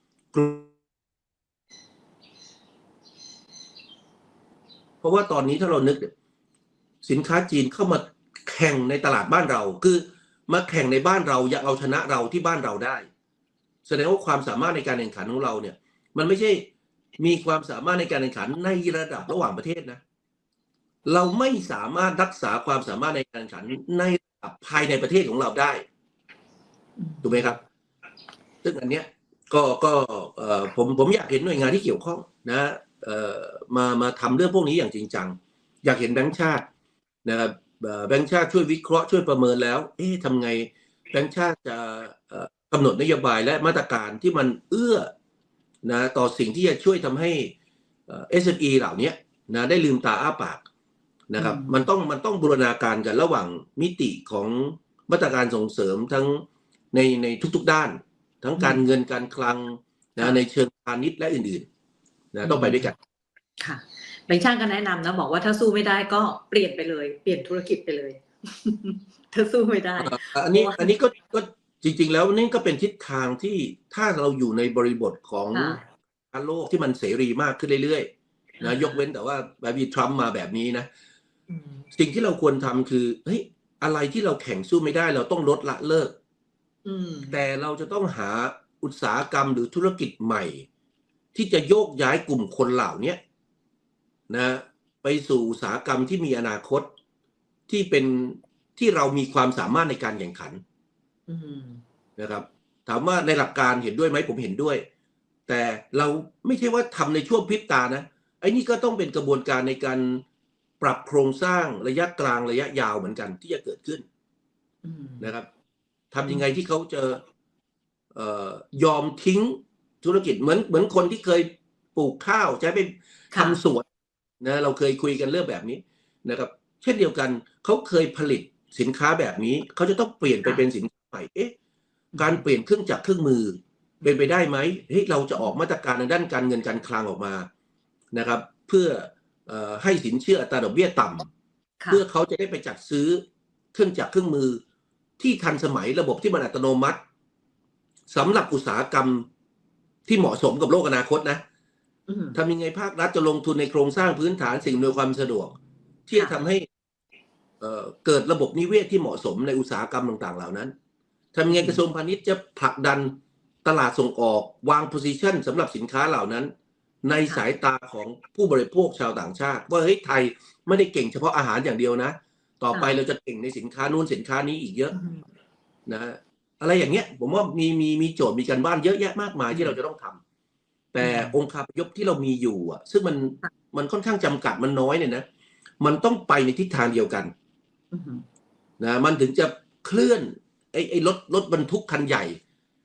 กลัวเพ ราะว่าตอนนี้ถ้าเรานึก สินค้าจีนเข้ามาแข่งในตลาดบ้านเรา คือมาแข่งในบ้านเราอยากเอาชนะเราที่บ้านเราได้ แสดงว่าความสามารถในการแข่งขันของเราเนี่ย มันไม่ใช่มีความสามารถในการแข่งขันในระดับระหว่างประเทศนะ เราไม่สามารถรักษาความสามารถในการแข่งขันในระดับภายในประเทศของเราได้ถูกไหมครับ ซึ่งอันเนี้ยก็ก็ผมผมอยากเห็นหน่วยงานที่เกี่ยวข้องนะ มามาทำเรื่องพวกนี้อย่างจริงจัง อยากเห็นแบงค์ชาตินะครับเอ่อแบงค์ชาติช่วยวิเคราะห์ช่วยประเมินแล้ว เอ๊ะทำไงแบงค์ชาติจะเอ่อกำหนดนโยบายและมาตรการที่มันเอื้อนะต่อสิ่งที่จะช่วยทำให้เอ่อ SME เหล่านี้นะได้ลืมตาอ้าปากนะครับอืมมันต้องมันต้องบูรณาการกันระหว่างมิติของมาตรการส่งเสริมทั้งในในทุกๆด้าน ทั้งการเงินการคลังครันะบในเชิงพาณิชย์และอื่นๆ นะต้องไปด้วยกันค่ะแบงค์ชาติก็แนะนำนะบอกว่าถ้าสู้ไม่ได้ก็เปลี่ยนไปเลย เปลี่ยนธุรกิจไปเลย ถ้าสู้ไม่ได้ อันนี้เพราะว่าอันนี้ก็ก็จริง ๆ แล้วนี่ก็เป็นทิศทางที่ถ้าเราอยู่ในบริบทของค่ะการโลกที่มันเสรีมากขึ้นเรื่อยๆนะยกเว้นแต่ว่าแบบมีทรัมป์มาแบบนี้นะอืมสิ่งที่เราควรทำคือเฮ้ยอะไรที่เราแข่งสู้ไม่ได้ เราต้องลดละเลิกอืมแต่เราจะต้องหาอุตสาหกรรมหรือธุรกิจใหม่ ที่จะโยกย้ายกลุ่มคนเหล่าเนี้ยนะไปสู่อุตสาหกรรมที่มีอนาคตที่เป็นที่เรามีความสามารถในการแข่งขันอืมนะครับ ถามว่าในหลักการเห็นด้วยไหมผมเห็นด้วย แต่เราไม่ใช่ว่าทำในช่วงพริบตานะไอ้นี่ก็ต้องเป็นกระบวนการในการปรับโครงสร้างระยะกลางระยะยาวเหมือนกันที่จะเกิดขึ้นอืมนะครับทำยังไงที่เขาจะเอ่อยอมทิ้ง ธุรกิจเหมือนเหมือนคนที่เคยปลูกข้าวใช้ไปค่ะทำสวนนะเราเคยคุยกันเรื่องแบบนี้นะครับ เช่นเดียวกันเขาเคยผลิตสินค้าแบบนี้เขาจะต้องเปลี่ยนไปค่ะเป็นสินค้าใหม่เอ๊ะการเปลี่ยนเครื่องจักรเครื่องมือเป็นไปได้ไหมเฮ้ยเราจะออกมาตรการทางด้านการเงินการคลังออกมานะครับ เพื่อเอ่อให้สินเชื่ออัตราดอกเบี้ยต่ำค่ะเพื่อเขาจะได้ไปจัดซื้อเครื่องจักรเครื่องมือที่ทันสมัยระบบที่มันอัตโนมัติสำหรับอุตสาหกรรม ที่เหมาะสมกับโลกอนาคตนะอืมทำยังไงภาครัฐจะลงทุนในโครงสร้างพื้นฐานสิ่งอำนวยความสะดวก ที่จะค่ะทำให้เอ่อเกิดระบบนิเวศที่เหมาะสมในอุตสาหกรรมต่าง ๆ เหล่านั้นทำยังไงกระทรวงพาณิชย์จะผลักดันตลาดส่งออกวาง position สำหรับสินค้าเหล่านั้น ในสายตาของผู้บริโภคชาวต่างชาติ ว่าเฮ้ยไทยไม่ได้เก่งเฉพาะอาหารอย่างเดียวนะ ต่อไปเราจะเก่งในสินค้านู้นสินค้านี้อีกเยอะอืมนะฮะ อะไรอย่างเงี้ย ผมว่ามีมีมีโจทย์มีการบ้านเยอะแยะมากมายที่เราจะต้องทำแต่อืมองค์คาพยพที่เรามีอยู่อะ ซึ่งมันค่ะมันค่อนข้างจำกัดมันน้อยเนี่ยนะมันต้องไปในทิศทางเดียวกันอืมนะมันถึงจะเคลื่อนไอ้ไอ้รถรถบรรทุกคันใหญ่